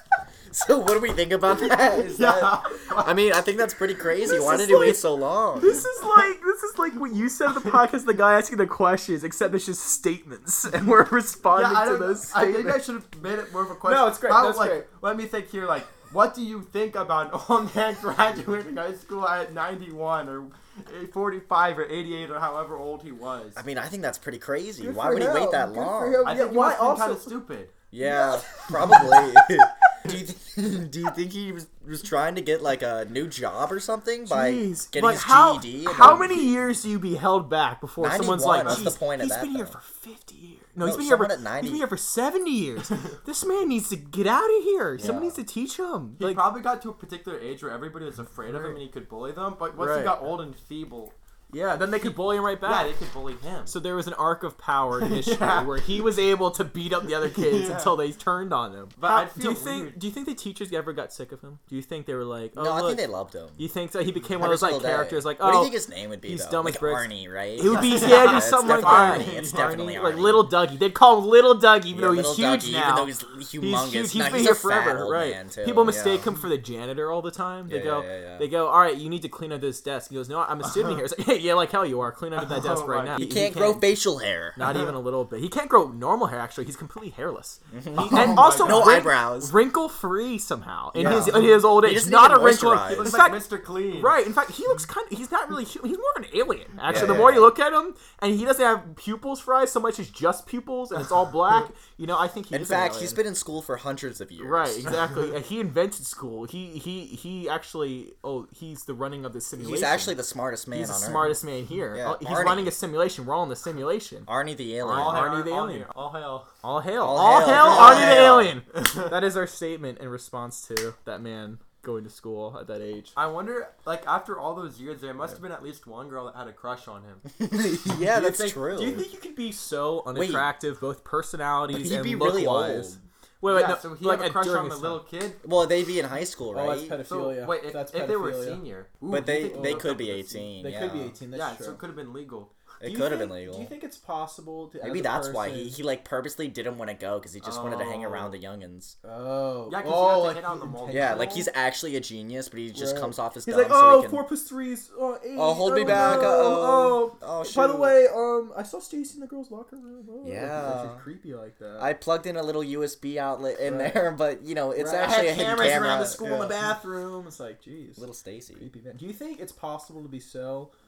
So what do we think about that? Is that yeah. I mean, I think that's pretty crazy. Why is did he like- wait so long? This is like this is like what you said on the podcast. The guy asking the questions, except it's just statements, and we're responding yeah, I to don't. those I think I statements. should have made it more of a question. No, it's great, How, that's like, great. Let me think here. Like, what do you think about an old man graduating high school at 91 or 45 or 88 or however old he was? I mean, I think that's pretty crazy. Why for would he him. wait that Good for long? him. I yeah, think he why must have also- kind of stupid. Yeah, probably. do you th- do you think he was, was trying to get like a new job or something by Jeez. getting Like, his how, GED? and how then- many years do you be held back before 91, someone's like, that's the "Jeez, point of he's that, been here though. for 50 years. No, he's No, been here for someone at 90 He's been here for 70 years. this man needs to get out of here. Someone needs to teach him. He like, probably got to a particular age where everybody was afraid of him and he could bully them. But once Right. he got old and feeble, yeah, then they could bully him right yeah, back. they could bully him. so there was an arc of power in history Yeah. where he was able to beat up the other kids Yeah. until they turned on him. But How- I'd do you feel think weird. do you think the teachers ever got sick of him? Do you think they were like, oh, No, I look, think they loved him. You think so? He became one Every of those like single day. characters, like oh, what do you think his name would be? he's though? dumb as like bricks. Arnie, right? It would be yeah, it's just something like that. definitely Arnie. It's definitely Like Arnie. little Dougie. They'd call him Little Dougie, even Yeah, though he's little huge Dougie, now. Even though he's humongous, He's huge. He's Nah, been he's here a fat forever, old right? man, too. People mistake yeah. him for the janitor all the time. They Yeah, go, yeah, yeah. they go, all right, you need to clean up this desk. He goes, no, I'm sitting here. It's like, hey, yeah, like hell you are. Clean up that desk Oh right my- now. He can't grow facial hair. Not even a little bit. He can't grow normal hair. Actually, he's completely hairless, He- and also Oh No wrin- eyebrows. wrinkle free somehow in Yeah. his in his old age. doesn't Not a even wrinkle. moisturize. He He looks In looks like fact, Mr. Clean. Right. In fact, he looks kind of. He's not really. hu- He's more of an alien. Actually, the yeah, more yeah. you look at him, and he doesn't have pupils for eyes so much as just pupils, and it's all black. you know, I think he In is an fact, alien. he's been in school for hundreds of years. Right, exactly. And he invented school. He he he actually. Oh, he's the running of the simulation. He's actually the smartest man He's the on earth. smartest man here. Yeah, Oh, he's Arnie. running a simulation. We're all in the simulation. Arnie the alien. All hail, Arnie Arnie the all alien. hail, all hail. All hail! All All hail, hail. Arnie All the Alien! that is our statement in response to that man going to school at that age. I wonder, like, after all those years, there must have been at least one girl that had a crush on him. yeah, Do you that's think- true. Do you think you could be so unattractive, both personalities He'd and be look really wise? old. Wait, wait, Yeah, no, so he like had a uh, crush during on the his little time. kid. well, they'd be in high school, right? So wait, if, if they were a senior, Ooh, but you they think they woke could up be with a se- 18. yeah. Yeah, so it could have been legal. It could have been legal. Do you think it's possible? To, Maybe that's why he, he like purposely didn't want to go because he just wanted to hang Oh. around the youngins. Oh, Yeah, 'cause you have oh, to hit on the mole. Yeah, like he's actually a genius, but he just Right. comes off as He's dumb. like, oh, so he can... four plus threes, oh, eight. Oh, hold me oh, back. no, Uh-oh. oh. Oh, By the shoot. way, um, I saw Stacy in the girls' locker room. Oh, Yeah. she's creepy like that. I plugged in a little USB outlet in Right. there, but you know it's Right. actually I a had hidden cameras camera. around the school in the Yeah. bathroom. It's like, jeez, Little Stacy. creepy man. Do you think it's possible to be so